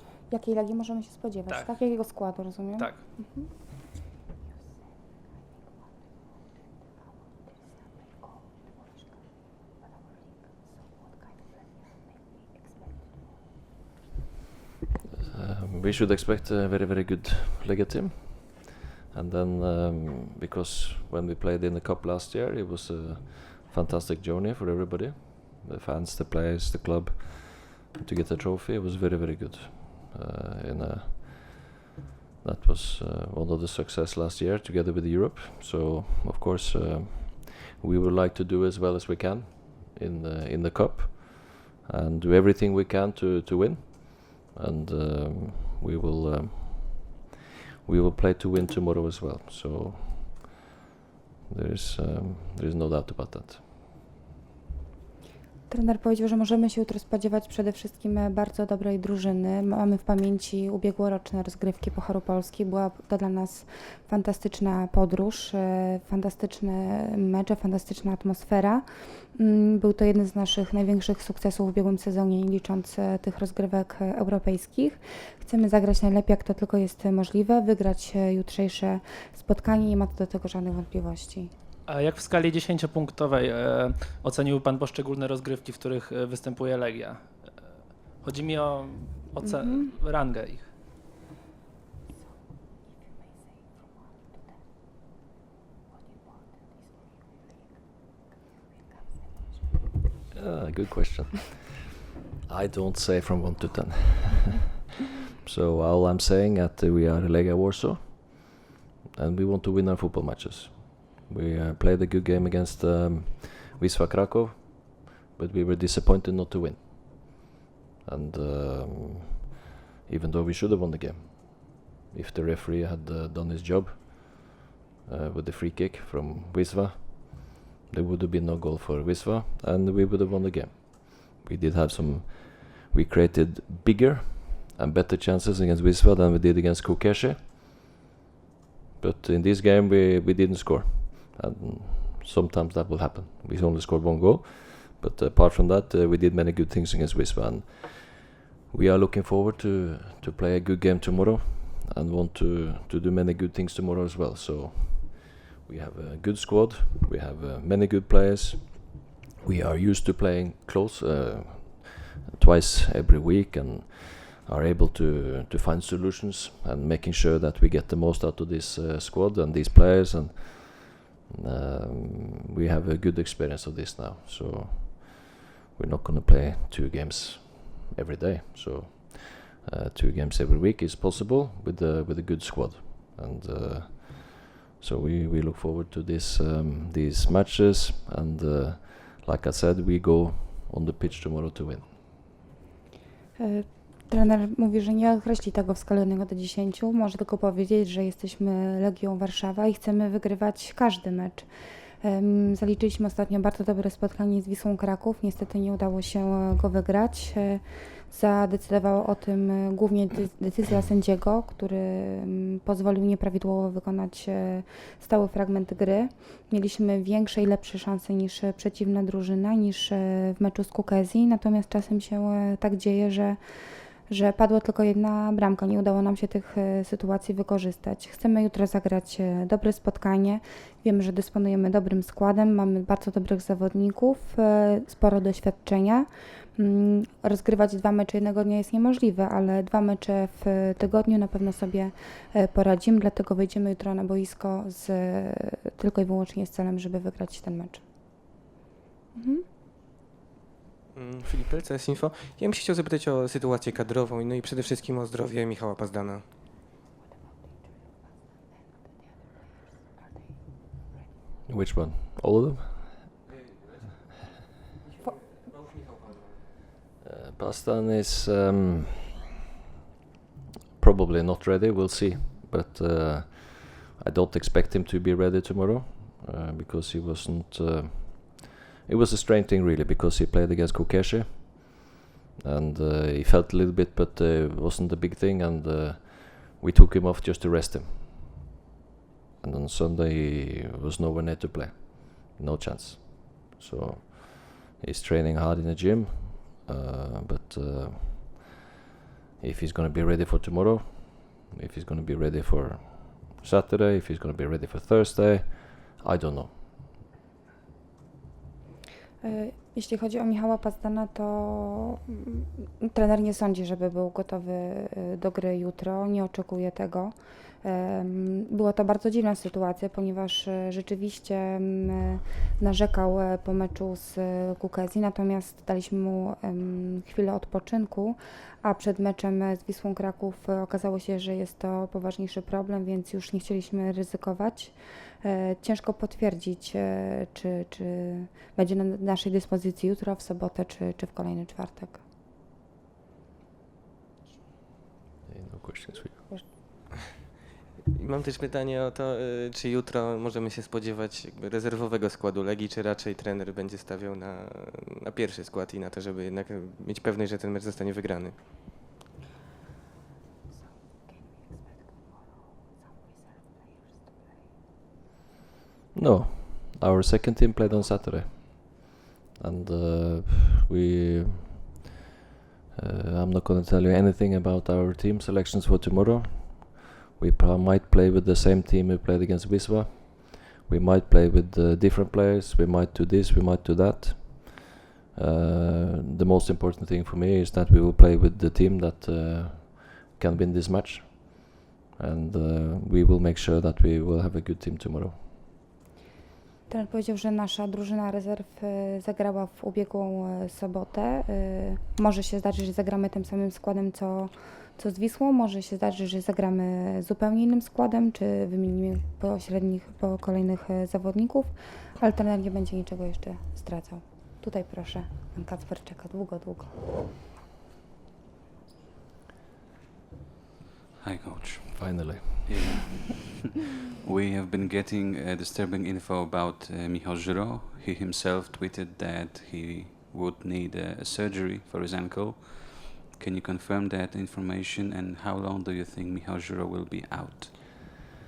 Jakiej Legii możemy się spodziewać? Tak. Tak, jakiego składu, rozumiem? Tak. Um, we should expect a very, very good Lega team. And then, um, because when we played in the cup last year, it was a fantastic journey for everybody the fans, the players, the club. To get a trophy, it was very, very good. Uh, in a, that was uh, one of the success last year together with Europe. So, of course, um we would like to do as well as we can in the, in the cup and do everything we can to, to win and um, we will um, we will play to win tomorrow as well. So there is um, there is no doubt about that. Trener powiedział, że możemy się jutro spodziewać przede wszystkim e, bardzo dobrej drużyny. Mamy w pamięci ubiegłoroczne rozgrywki Pucharu Polski. Była to dla nas fantastyczna podróż, e, fantastyczne mecze, fantastyczna atmosfera. Mm, Był to jeden z naszych największych sukcesów w ubiegłym sezonie, nie licząc e, tych rozgrywek europejskich. Chcemy zagrać najlepiej, jak to tylko jest możliwe, wygrać jutrzejsze spotkanie, nie ma do tego żadnych wątpliwości. A jak w skali 10-punktowej e, ocenił pan poszczególne rozgrywki, w których e, występuje Legia? E, chodzi mi o oce- Mhm. rangę ich. Uh, good question. I don't say from one to ten. so all I'm saying that uh, we are Lega Warsaw, and we want to win our football matches. We uh, played a good game against um, Wisła Krakow, but we were disappointed not to win. And um, even though we should have won the game, if the referee had uh, done his job uh, with the free kick from Wisła, there would have been no goal for Wiswa, and we would have won the game. We did have some. We created bigger and better chances against Wiswa than we did against Kukeshe. But in this game, we, we didn't score, and sometimes that will happen. We only scored one goal, but apart from that, uh, we did many good things against Wiswa, and we are looking forward to to play a good game tomorrow, and want to to do many good things tomorrow as well. So we have a good squad. We have uh, many good players. We are used to playing close uh, twice every week and are able to to find solutions and making sure that we get the most out of this uh, squad and these players and um, we have a good experience of this now. So we're not going to play two games every day. So uh, two games every week is possible with a with a good squad and. Uh, so we, we look forward to this um, these matches, and uh, like I said, we go on the pitch tomorrow to win. Trener mówi, że nie określi tego w skali od 1 do 10. Może tylko powiedzieć, że jesteśmy Legią Warszawa i chcemy wygrywać każdy mecz. Zaliczyliśmy ostatnio bardzo dobre spotkanie z Wisłą Kraków. Niestety nie udało się go wygrać. E, Zadecydowała o tym e, głównie decyzja sędziego, który pozwolił nieprawidłowo wykonać e, stały fragment gry. Mieliśmy większe i lepsze szanse niż przeciwna drużyna, niż w meczu z Kukezji, natomiast czasem się tak dzieje, że że padła tylko jedna bramka, nie udało nam się tych e, sytuacji wykorzystać. Chcemy jutro zagrać e, dobre spotkanie. Wiemy, że dysponujemy dobrym składem, mamy bardzo dobrych zawodników, e, sporo doświadczenia. Mm, Rozgrywać dwa mecze jednego dnia jest niemożliwe, ale dwa mecze w tygodniu na pewno sobie poradzimy, dlatego wejdziemy jutro na boisko z, tylko i wyłącznie z celem, żeby wygrać ten mecz. Mhm. Mm, Filip Pelces, Info. Ja bym się chciał zapytać o sytuację kadrową, no i przede wszystkim o zdrowie Michała Pazdana. Which one? All of them? Uh, Pastan is um, probably not ready. We'll see, but uh, I don't expect him to be ready tomorrow uh, because he wasn't. Uh, it was a strange thing, really, because he played against Kokeshe, and uh, he felt a little bit, but uh, it wasn't a big thing. And uh, we took him off just to rest him. And on Sunday he was nowhere near to play, no chance. So he's training hard in the gym, uh, but uh, if he's going to be ready for tomorrow, if he's going to be ready for Saturday, if he's going to be ready for Thursday, I don't know. E, Jeśli chodzi o Michała Pazdana, to mm, trener nie sądzi, żeby był gotowy e, do gry jutro. Nie oczekuje tego. Była to bardzo dziwna sytuacja, ponieważ e, rzeczywiście mm, narzekał e, po meczu z e, Kukezi, natomiast daliśmy mu chwilę odpoczynku, a przed meczem e, z Wisłą Kraków e, okazało się, że jest to poważniejszy problem, więc już nie chcieliśmy ryzykować. E, Ciężko potwierdzić, e, czy, czy będzie na naszej dyspozycji jutro, w sobotę, czy, czy w kolejny czwartek. No. Mam też pytanie o to, y, czy jutro możemy się spodziewać jakby rezerwowego składu Legii, czy raczej trener będzie stawiał na, na pierwszy skład i na to, żeby jednak mieć pewność, że ten mecz zostanie wygrany. No, our second team played on Saturday, and uh, we. Uh, I'm not going to tell you anything about our team selections for tomorrow. We might play with the same team we played against Wiswa. We might play with uh, different players. We might do this. We might do that. Uh, the most important thing for me is that we will play with the team that uh, can win this match, and uh, we will make sure that we will have a good team tomorrow. Trener powiedział, że nasza drużyna rezerw e, zagrała w ubiegłą e, sobotę. E, Może się zdarzyć, że zagramy tym samym składem co, co z Wisłą, może się zdarzyć, że zagramy zupełnie innym składem, czy wymienimy pośrednich, po kolejnych e, zawodników, ale trener nie będzie niczego jeszcze zdradzał. Tutaj proszę, pan Kacper czeka długo, długo. Hi, coach. Finally. Yeah. we have been getting uh, disturbing info about uh, Michal Giro. He himself tweeted that he would need uh, a surgery for his ankle. Can you confirm that information and how long do you think Michal will be out?